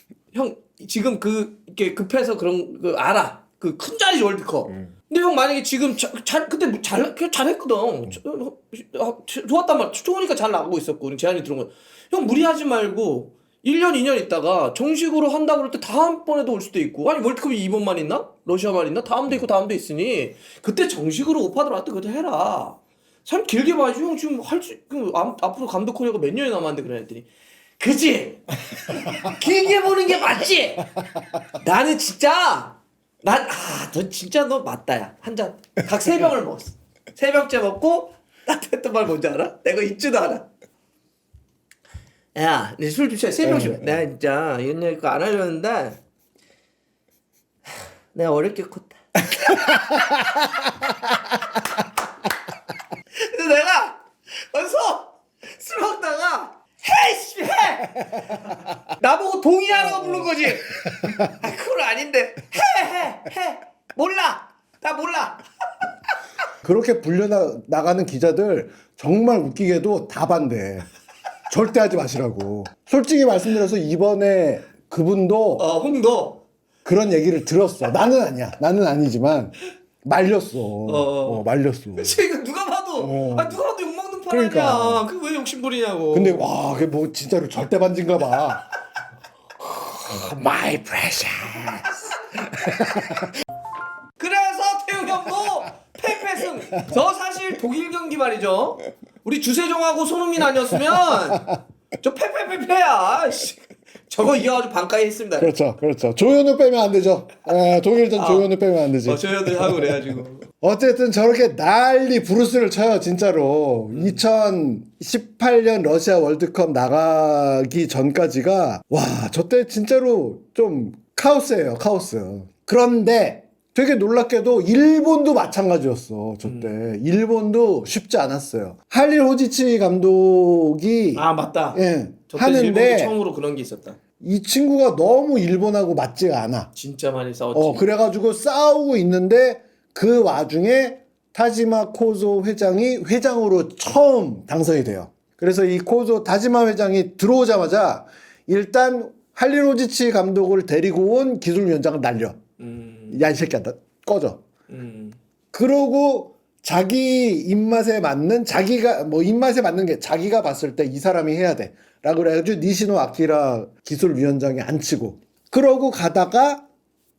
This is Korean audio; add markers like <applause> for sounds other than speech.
형 지금 그 이렇게 급해서 그런 그 알아. 그 큰 자리 월드컵. 음. 근데 형 만약에 지금 자, 잘 그때 뭐 잘 그냥 잘했거든. 저- 어, 좋았단 말. 좋으니까 잘 나가고 있었고 우리 제안이 들어온 거. 형 무리하지 말고 1년 2년 있다가 정식으로 한다고 그럴 때 다음번에도 올 수도 있고 아니 월드컵이 이번만 있나? 러시아만 있나? 다음도 있고 다음도 있으니 그때 정식으로 오파 들어왔다 그때 해라. 참 길게 봐야지 형 지금 할수 그, 앞- 앞으로 감독 커리어가 몇 년이 남았는데 그래 했더니 그지? 길게 보는 게 맞지? 나는 진짜 난 아 너 진짜 너 맞다야. 한 잔. 각 세 병을 먹었어. 세 병째 먹고 따뜻했던 말 뭔지 알아? 내가 잊지도 않아. 야 내술 주셔. 세 병씩 내가 진짜 옛날에 그거 안 하려는데 하, 내가 어렵게 컸다. 그래서 내가 어서 술 먹다가 해씨 해 <laughs> 나보고 동의하라고 부른 거지 아 그건 아닌데 해 해 해 몰라 나 몰라 <laughs> 그렇게 불려 나가는 기자들 정말 웃기게도 다 반대. 절대 하지 마시라고. 솔직히 말씀드려서 이번에 그분도 어 홍도 그런 얘기를 들었어. 나는 아니야. 나는 아니지만 말렸어. 어, 말렸어. 지금 누가 봐도 어. 아 누가 봐도 욕먹는 그러니까. 판이야 그왜 욕심 부리냐고 근데 와, 그게 뭐 진짜로 절대 반지인가 봐. <laughs> My precious. <laughs> 그래서 태용 형도 패패승. 저 사실 독일 경기 말이죠. 우리 주세종하고 손흥민 아니었으면 저 패패패패야. 씨. 저거 이겨가지고 반가이 했습니다. 그렇죠, 그렇죠. 조현우 빼면 안 되죠. 에, 독일전 조현우 빼면 안 되지. 어, 저희들 하고 그래가지고. 어쨌든 저렇게 난리 부르스를 쳐요 진짜로 2018년 러시아 월드컵 나가기 전까지가 와 저 때 진짜로 좀 카오스예요 카오스 그런데 되게 놀랍게도 일본도 마찬가지였어 저때 일본도 쉽지 않았어요 할릴 호지치 감독이 아 맞다. 예, 하는데 처음으로 그런 게 있었다. 이 친구가 너무 일본하고 맞지가 않아 진짜 많이 싸웠지. 어, 그래가지고 싸우고 있는데 그 와중에 타지마 코조 회장이 회장으로 처음 당선이 돼요. 그래서 이 코조 타지마 회장이 들어오자마자 일단 할리로지치 감독을 데리고 온 기술위원장을 날려. 음, 야, 이 새끼야, 나 꺼져. 음, 그러고 자기 입맛에 맞는 자기가 뭐 입맛에 맞는 게 자기가 봤을 때 이 사람이 해야 돼. 라고 그래가지고 니시노 아키라 기술위원장이 앉히고 그러고 가다가